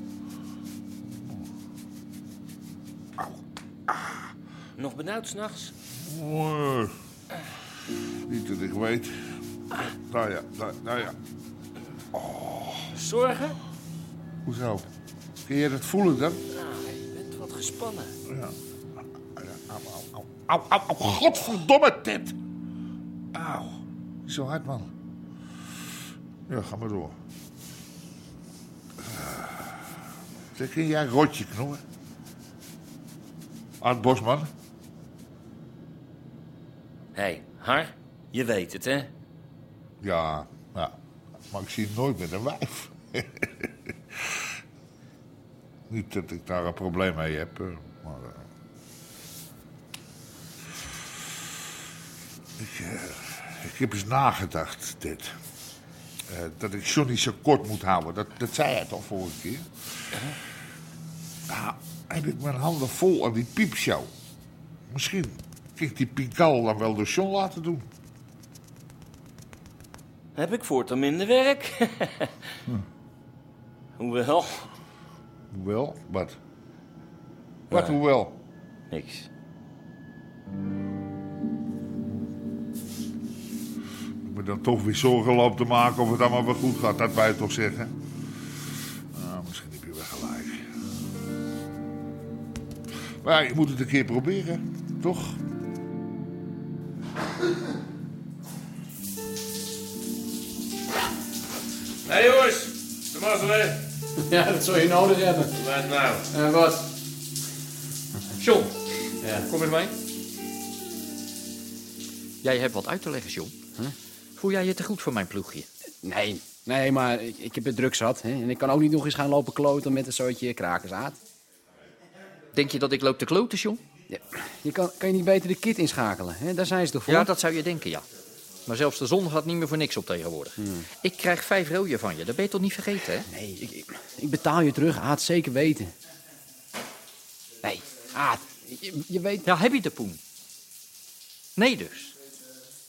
Nog benauwd s'nachts? Oeh, Niet dat ik weet. Nou ja, nou, nou ja. Zorgen? Hoezo? Kun je dat voelen dan? Nou, je bent wat gespannen. Au, au, au, au, au, au. Godverdomme, Ted! Auw. Zo hard, man. Ja, ga maar door. Zeg, kun jij een rotje knoeien? Art Bosman? Hé, hey, Har, je weet het, hè? Ja, ja. Maar ik zie hem nooit met een wijf. Niet dat ik daar een probleem mee heb, eh, maar... eh, ik, eh, ik heb eens nagedacht, dit. Eh, dat ik Johnny zo kort moet houden. Dat, dat zei hij toch vorige keer? Nou, heb ik mijn handen vol aan die piepshow. Misschien kan ik die Pikal dan wel door John laten doen. Heb ik voortaan minder werk? Hm. Hoewel, Hoewel, wat? Wat hoewel? niks. Ik me dan toch weer zorgen loop te maken of het allemaal wel goed gaat. Dat wij toch zeggen? Nou, misschien heb je wel gelijk. Maar je moet het een keer proberen, toch? Hé hey, jongens, de mazzel Ja, dat zou je nodig hebben. Wat nou? En wat? John, Ja. kom eens mee. Jij hebt wat uit te leggen, John. Voel jij je te goed voor mijn ploegje? Nee. Nee, maar ik, ik heb het druk zat. Hè? En ik kan ook niet nog eens gaan lopen kloten met een soortje krakers, Aad. Denk je dat ik loop te kloten, John? Ja. Je kan, kan je niet beter de kit inschakelen? Hè? Daar zijn ze toch voor? Ja, dat zou je denken, ja. Maar zelfs de zon gaat niet meer voor niks op tegenwoordig. Ik krijg vijf rooien van je, dat ben je toch niet vergeten, hè? Nee, ik, ik, ik betaal je terug, Aad. Zeker weten. Nee, Aad. Je, je weet... Ja, heb je de poen? Nee dus.